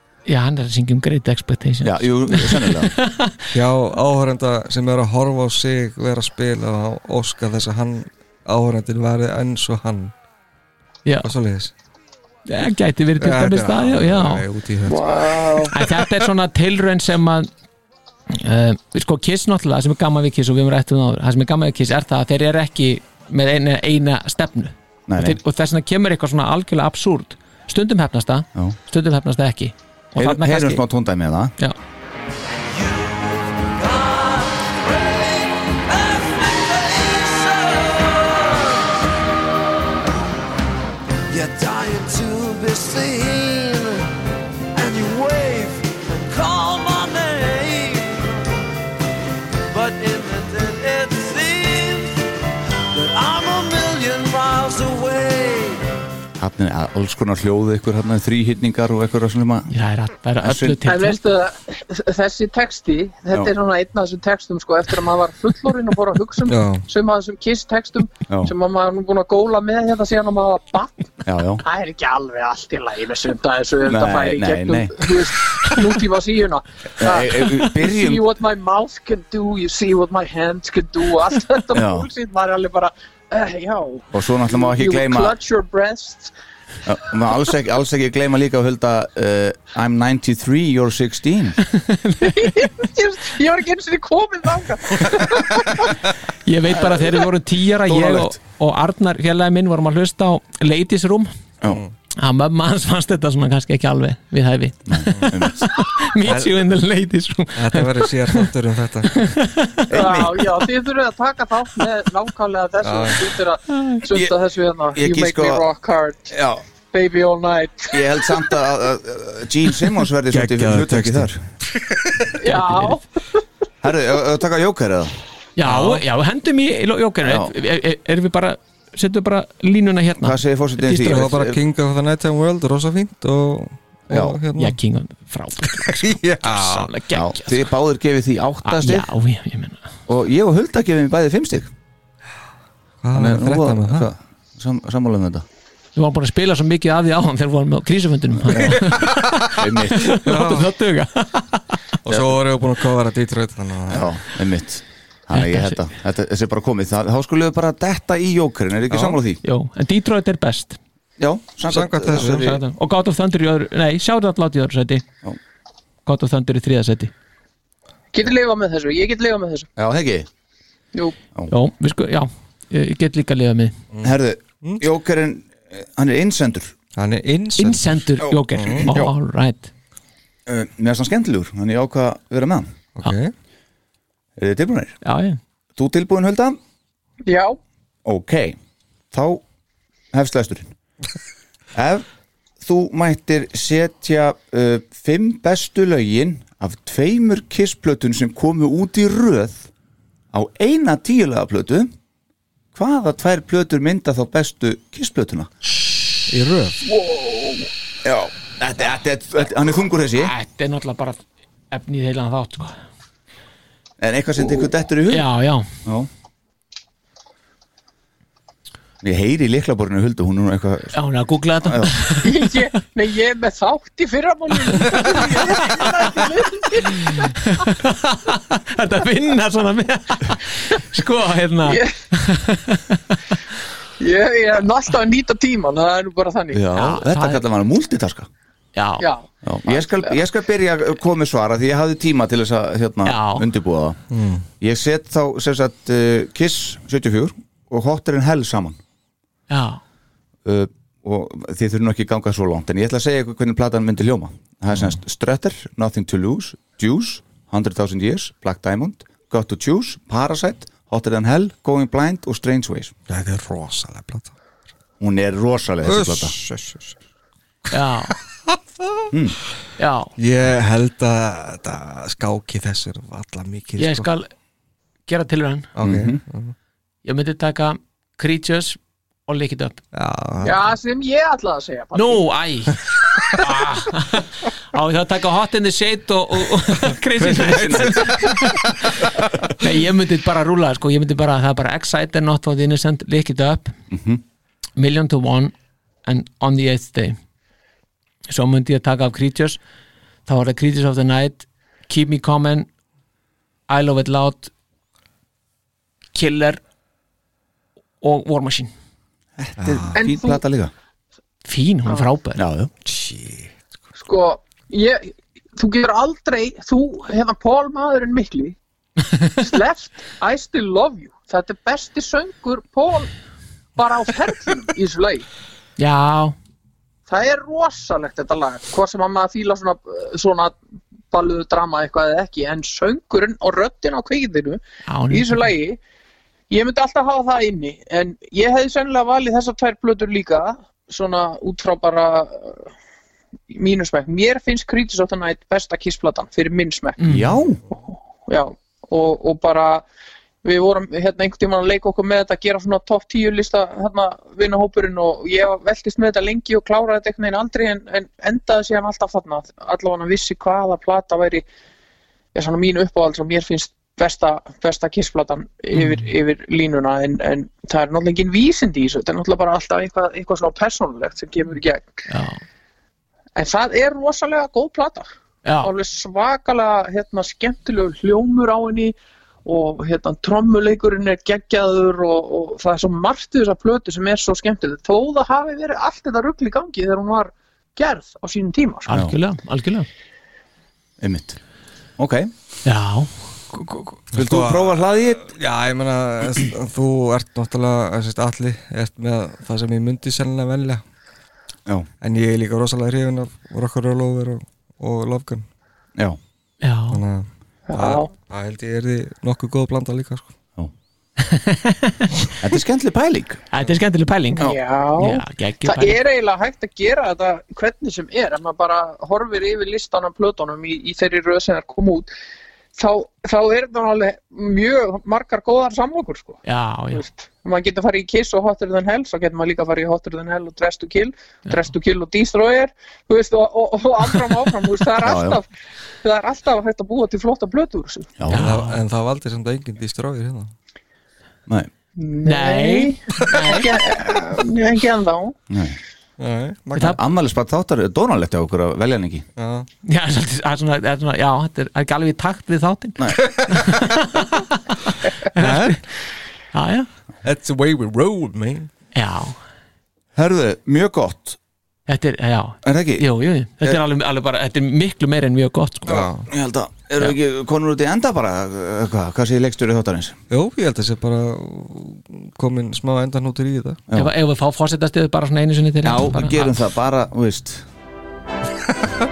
já, hann er að syngja um Great Expectation Já, jú, sennilega Já, áhörenda sem er að horfa á sig vera að spila og óska þess að hann áhörendin væri eins og hann Já. og svoleiðis Já, gæti verið til dæmis það já, já. Nei, út í þetta. Vá, En þetta er svona tilraun sem að uh, sko Kiss náttúrulega, það sem er gaman við Kiss og við erum rættum áður, það sem er gaman við Kiss er það að þeir eru ekki með eina, eina stefnu Nei, og, nei, þeir, og þess vegna kemur eitthvað svona algjörlega absúrt stundum hefnast það, já stundum hefnast það ekki og Heyrum heyrum smá tóndæmi með það já, You're dying to be seen, and you wave and call my name. But in the end, it seems that I'm a million miles away. Hann er alls konar hljóðu ykkur hann þrýhittningar og eitthvað svona já, það er, all- það er En öllu sund- til En veistu það, þessi texti, þetta Já. er svona einn af þessum textum sko, eftir að maður var fullorinn og fór að hugsa um Já. sem að þessum kiss textum Já. sem að maður er nú búin að góla með hérna síðan að maður var bann. Já, já, Það er ekki alveg allt í lagi með sumt að þessu þetta Nei, færi í nei, nei. gegnum þú veist, nútíma síuna. Nei, ef við You see byrjum what my mouth can do, you see what my hands can do og allt þetta Já. múlsýtt, maður er alveg bara, eh, já, og svo náttúrulega má ekki you gleyma clutch your breasts. Já, má alls ekki, alls ekki gleyma líka að hulda uh, I'm 93, you're 16 Ég ég var ekki eins og þið komið þangað. ég veit bara þegar við vorum tíjara ég og, Dónalegt. og Arnar félagi minn vorum að hlusta á Ladies Room Já, Mm. að mamma hans fannst þetta svona kannski ekki alveg við hæfi einmitt. meet you in the ladies room Þetta verður sér þáttur um þetta Já, já, þið þurfum að taka þátt með nákvæmlega þessu, þið þurfum að sunda þessu hérna, ég you gís make sko- me rock hard. Já, baby all night Ég held samt að, að, að Gene Simmons verði svolítið Geggjaður hlutverki þar texti. Já, Herru, ef við taka jókar eða? Já, já, hendum í í lo- jókerinu Já. Er- er- eh, Erum við bara, setjum við bara línuna hérna Hvað segir forsetinn við því? Distro- Það var bara King of the Nighttime World, rosa fínt og, og Já. Já, hérna King of frábært Já. Sálega Já, geggjað þið báðir gefið því Ah, átta Já, stygg já, ég meina og ég og Hulda gefið mér bæðið fimm stygg Hvað er þetta með það? Sam, Sammála um þetta Við varum búin að spila svo mikið af því á hann þegar við varum á krísufundinum Einmitt Láttu það duga Og svo vorum við búin að kofara Detroit þannig að Já, einmitt Þannig ég Þetta þetta, þetta, þessi er bara komið það, Þá skulum við bara detta í jókurinn, er ekki sammála því? Jó, en Detroit er best Já, Samkvæmt þessu. þessari- sagði hann. Og God of Thunder í öðru, nei, Shoutout Loud í öðru seti Já. God of Thunder í þriða seti getur lifað með þessu, ég get lifað með þessu Já, heggi Jú, Jó, við sko, já, ég ég get líka að lifa með Mm. Herðu, jókurinn, hann er innsendur Hann er innsend Insendur Joker Já. All right uh, Mér er það skemmtilegur, þannig ég ákvað að vera með hann Ok, Er þið tilbúinir? Já, já Þú tilbúin, Hulda? já, Ok, þá hefst læsturinn Ef þú mættir setja uh, fimm bestu lögin af tveimur kissplötun sem komu út í röð á eina tíulega plötu hvaða tvær plötur mynda þá bestu kissplötuna? í röf Já, þetta, þetta, þetta, þetta, hann er þungur þessi Þetta er náttúrulega bara efnið heilan þátt sko. en eitthvað sem tekur dettur í hug Já, já, Já Ég heyri í liklaborinu huldu, hún er nú eitthvað já, hún er að googla þetta Já. ég, nei, ég er með þátt í fyrramálinu Þetta vinna svona með Sko, hérna Ég- Ég ég er alltaf að nýta tíman, það er nú bara þannig Já, Já, þetta það er- kallar maður multitaska Já, Já, Já, ég, skal, ég skal byrja að koma með svara því ég hafði tíma til þess að hérna, Já. undirbúa það Ég set þá sem sagt uh, Kiss 74 og Hotter en Hell saman já, uh, og þið þurfum ekki að ganga svo langt en ég ætla að segja ykkur hvernig platan myndi hljóma það er semst Strutter, Nothing to Lose Juice, 100.000 Years, Black Diamond Got to Choose, Parasite Hotter than Hell, Going Blind og Strange Ways Þetta er rosalega plata hún er rosalega þessi plata Uss, uss, uss. já Já, Ég held að þetta skáki þessir allar mikið ég sko. skal gera tilraun Ok, Mhm. Ég myndi taka Creatures og Lick It Up Ah. já, já, sem ég ætlaði að segja Nú, æ Ah. Á ég þá að taka Hot in the Shade og, og, og Crazy Night Nei, ég myndi bara rúla sko, ég myndi bara, það er bara Excited, Not for the Innocent, Lick It Up Million to One and On the Eighth Day Svo myndi ég taka af Creatures þá var það Creatures of the Night Keep Me Common I Love It Loud Killer og War Machine Þetta er En fín þú- plata líka Fín, hún er frábær já, já. Sko, ég, þú getur aldrei, þú, hérna Paul maðurinn mikli Sleft, I still love you Þetta er besti söngur Paul bara á ferðlum í þessu lagi Já, Það er rosalegt þetta lag Hvað sem að maður fíla svona, svona balluðu drama eitthvað eða ekki En söngurinn og röddinn á kveikinu já hún í er- þessu lagi ég myndi alltaf hafa það inni en ég hefði sennilega valið þessar tvær blötur líka svona út frá bara uh, mínu smekk mér finnst Creatures of the Night besta kissplatan fyrir minn smekk já, já, og, og bara við vorum hérna einhvern tímann að leika okkur með þetta að gera svona topp 10 lista hérna vinahópurinn og ég veltist með þetta lengi og kláraði þetta einhvern veginn aldrei en, en endaði síðan alltaf þarna allavega vissi hvaða plata væri ég svona mín uppáhald sem mér finnst besta, besta kissplatan yfir, yfir línuna en, en það er náttúrulega engin vísindi í þessu þetta er náttúrulega bara alltaf eitthvað, eitthvað svona persónulegt sem kemur í gegn Já, en það er rosalega góð plata já, alveg svakalega hérna, skemmtilegu hljómur á henni og hérna, trommuleikurinn er geggjaður og, og það er svo margt í þessa plötu sem er svo skemmtileg þó það hafi verið allt þetta rugl í gangi þegar hún var gerð á sínum tíma sko. algjörlega, algjörlega einmitt ok, Já, vil þú prófa hlaðið já ég meina þess- þú ert náttúrulega sérst, allir ert með það sem ég myndi sennilega velja já, en ég er líka rosalega hrifin af Rockar og Lover og, og Love Gun já já þannig að Já. Ah, það held ég er því nokkuð góð blanda líka sko. Þetta er skemmtileg pæling Þetta er skemmtileg pæling Já, Já, geggjuð það pæling. er eiginlega hægt að gera þetta hvernig sem er, ef maður bara horfir yfir listan af plötunum í, í þeirri röð sem er koma út, þá, þá er það alveg mjög margar góðar samlokur sko. Já, Þú já, veist, maður getur farið í Kiss og Hotter Than Hell, svo getur maður líka farið í Hotter Than Hell og Dress to Kill, Dress to Kill og Destroyer, þú veist, og, og, og áfram og áfram, þú veist, það er Já, já. alltaf, það er alltaf hægt að búa til flotta plötur. Sko. en, það, en það valdi sem það enginn distróir hérna Nei, Nei. ekki, eh, ekki ennþá. nei Nei, Það- Magna, Ammælis bara þáttar dónalegt af okkur að velja hann ekki já, já, svolítið- það er svona, það er svona, já þetta er það er ekki alveg í takt við þáttinn Nei, Já, já, That's the way we roll, man já, Herðu, mjög gott þetta er, já Er það ekki? Jú, jú, jú. þetta er alveg, alveg bara, þetta er miklu meira en mjög gott sko. Já. Ég held að, eru ekki konur út í enda bara eh, Hvað, hvað sé leikstjóri þáttarins? Jó, ég held að sé bara komin smá endanútur í þetta ef, ef við fá fósettastöðu bara svona einu sinni til Já, bara, gerum það bara, þú veist